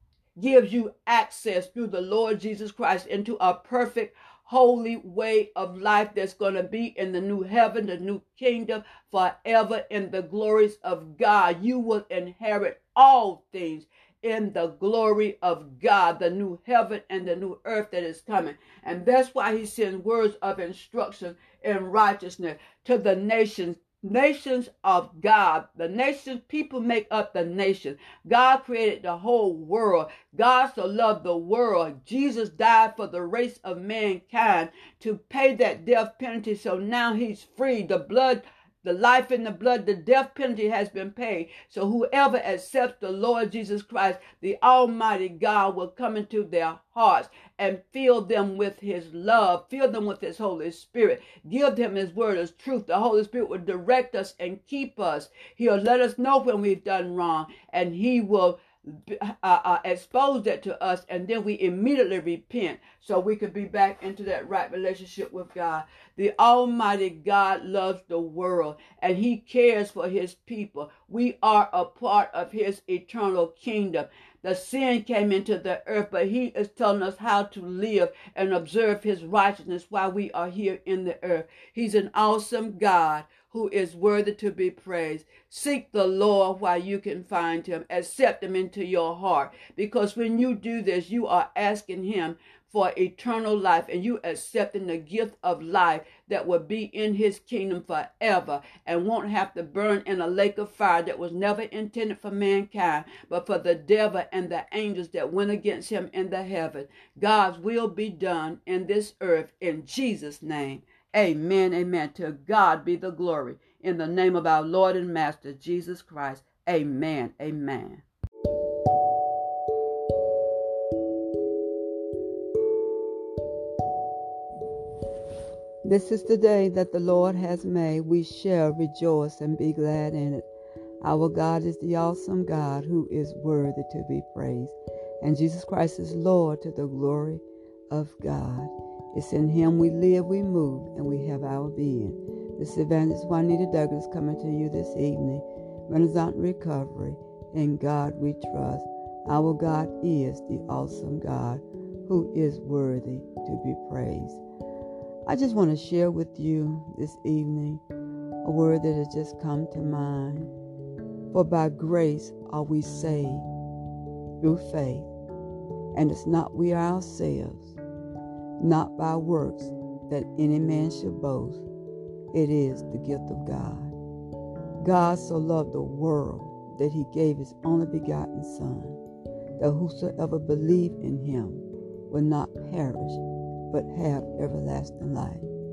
gives you access through the Lord Jesus Christ into a perfect holy way of life that's going to be in the new heaven, the new kingdom, forever in the glories of God. You will inherit all things in the glory of God, the new heaven and the new earth that is coming. And that's why he sends words of instruction in righteousness to the nations nations of God. The nations, people make up the nation. God created the whole world. God so loved the world. Jesus died for the race of mankind to pay that death penalty. So now he's free. The blood the life in the blood, the death penalty has been paid. So whoever accepts the Lord Jesus Christ, the Almighty God will come into their hearts and fill them with his love, fill them with his Holy Spirit, give them his word as truth. The Holy Spirit will direct us and keep us. He'll let us know when we've done wrong, and he will uh, uh, expose that to us, and then we immediately repent so we can be back into that right relationship with God. The Almighty God loves the world and He cares for His people. We are a part of His eternal kingdom. The sin came into the earth, but He is telling us how to live and observe His righteousness while we are here in the earth. He's an awesome God who is worthy to be praised. Seek the Lord while you can find him. Accept him into your heart. Because when you do this, you are asking him for eternal life and you accepting the gift of life that will be in his kingdom forever and won't have to burn in a lake of fire that was never intended for mankind but for the devil and the angels that went against him in the heaven god's will be done in this earth in jesus name Amen. Amen. To God be the glory. In the name of our Lord and Master Jesus Christ. Amen. Amen. This is the day that the Lord has made. We shall rejoice and be glad in it. Our God is the awesome God who is worthy to be praised. And Jesus Christ is Lord to the glory of God. It's in Him we live, we move, and we have our being. This is Evangelist Juanita Douglas coming to you this evening. Renaissance Recovery. In God we trust. Our God is the awesome God who is worthy to be praised. I just want to share with you this evening a word that has just come to mind. For by grace are we saved through faith, and it's not we ourselves not by works that any man should boast. It is the gift of God. God so loved the world that he gave his only begotten Son, that whosoever believe in him will not perish, but have everlasting life.